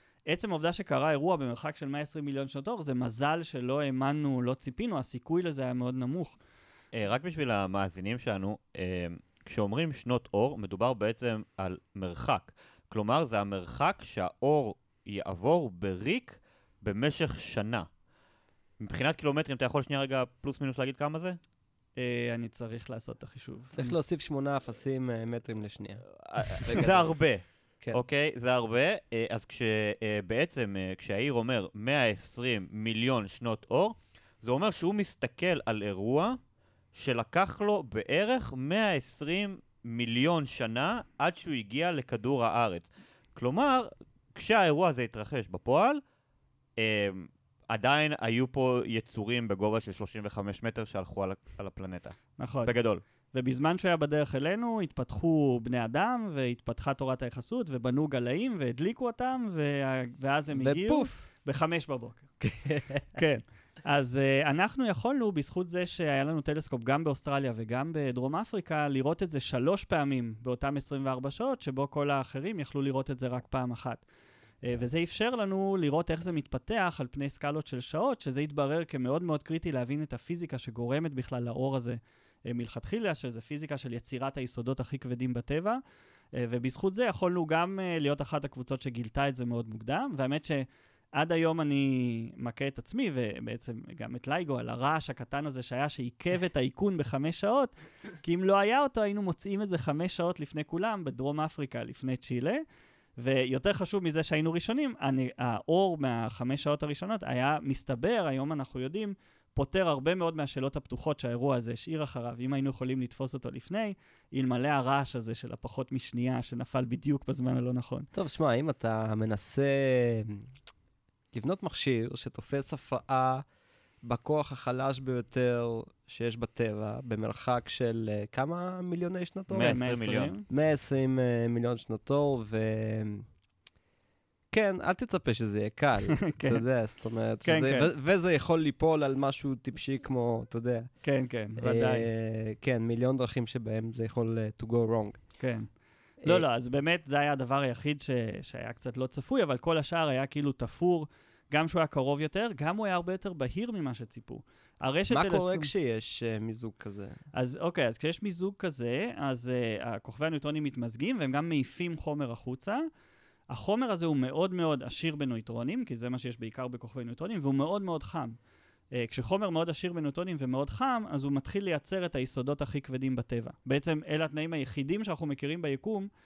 עצם העובדה שקרה אירוע במרחק של 120 מיליון שנות אור, זה מזל שלא האמנו, לא ציפינו, הסיכוי לזה היה מאוד נמוך. אה, רק בשביל המאזינים שלנו, אה, כשאומרים שנות אור, מדובר בעצם על מרחק. כלומר, זה המרחק שהאור יעבור בריק במשך שנה. מבחינת קילומטרים, אתה יכול שנייה רגע פלוס מינוס להגיד כמה זה? אה, אני צריך לעשות את החישוב. צריך להוסיף שמונה אפסים אה, מטרים לשנייה. בגדול. זה הרבה, כן. אוקיי? זה הרבה. אה, אז כשבעצם, כשהעיר אומר 120 מיליון שנות אור, זה אומר שהוא מסתכל על אירוע שלקח לו בערך 120 מיליון שנה עד שהוא הגיע לכדור הארץ. כלומר, כשהאירוע הזה התרחש בפועל, אה, עדיין היו פה יצורים בגובה של 35 מטר שהלכו על, על הפלנטה. נכון. בגדול. ובזמן שהוא היה בדרך אלינו, התפתחו בני אדם, והתפתחה תורת היחסות, ובנו גלאים, והדליקו אותם, וה- ואז הם הגיעו. ופוף. בחמש בבוקר. כן. אז uh, אנחנו יכולנו, בזכות זה שהיה לנו טלסקופ גם באוסטרליה וגם בדרום אפריקה, לראות את זה שלוש פעמים באותם 24 שעות, שבו כל האחרים יכלו לראות את זה רק פעם אחת. Uh, וזה אפשר לנו לראות איך זה מתפתח על פני סקלות של שעות, שזה התברר כמאוד מאוד קריטי להבין את הפיזיקה שגורמת בכלל לאור הזה uh, מלכתחילה, שזה פיזיקה של יצירת היסודות הכי כבדים בטבע. ובזכות זה יכולנו גם להיות אחת הקבוצות שגילתה את זה מאוד מוקדם, והאמת ש... עד היום אני מכה את עצמי, ובעצם גם את לייגו, על הרעש הקטן הזה שהיה, שעיכב את האיכון בחמש שעות, כי אם לא היה אותו, היינו מוצאים את זה חמש שעות לפני כולם, בדרום אפריקה, לפני צ'ילה. ויותר חשוב מזה שהיינו ראשונים, אני, האור מהחמש שעות הראשונות היה מסתבר, היום אנחנו יודעים, פותר הרבה מאוד מהשאלות הפתוחות שהאירוע הזה השאיר אחריו, אם היינו יכולים לתפוס אותו לפני, אלמלא הרעש הזה של הפחות משנייה שנפל בדיוק בזמן הלא נכון. טוב, שמע, אם אתה מנסה לבנות מכשיר שתופס הפרעה בכוח החלש ביותר שיש בטבע, במרחק של uh, כמה מיליוני שנות אור? 120 מיליון. 120 uh, מיליון שנות אור, ו... כן, אל תצפה שזה יהיה קל, כן. אתה יודע, זאת אומרת, כן, וזה, כן. ו- וזה יכול ליפול על משהו טיפשי כמו, אתה יודע. כן, כן, ודאי, אה, כן, מיליון דרכים שבהם זה יכול uh, to go wrong. כן. אה, לא, לא, אז באמת זה היה הדבר היחיד ש... שהיה קצת לא צפוי, אבל כל השאר היה כאילו תפור, גם שהוא היה קרוב יותר, גם הוא היה הרבה יותר בהיר ממה שציפו. הרשת מה קורה כשיש uh, מיזוג כזה? אז אוקיי, אז כשיש מיזוג כזה, אז uh, הכוכבי הניוטרונים מתמזגים והם גם מעיפים חומר החוצה. החומר הזה הוא מאוד מאוד עשיר בנויטרונים, כי זה מה שיש בעיקר בכוכבי ניוטרונים, והוא מאוד מאוד חם. Uh, כשחומר מאוד עשיר בנויטרונים ומאוד חם, אז הוא מתחיל לייצר את היסודות הכי כבדים בטבע. בעצם אלה התנאים היחידים שאנחנו מכירים ביקום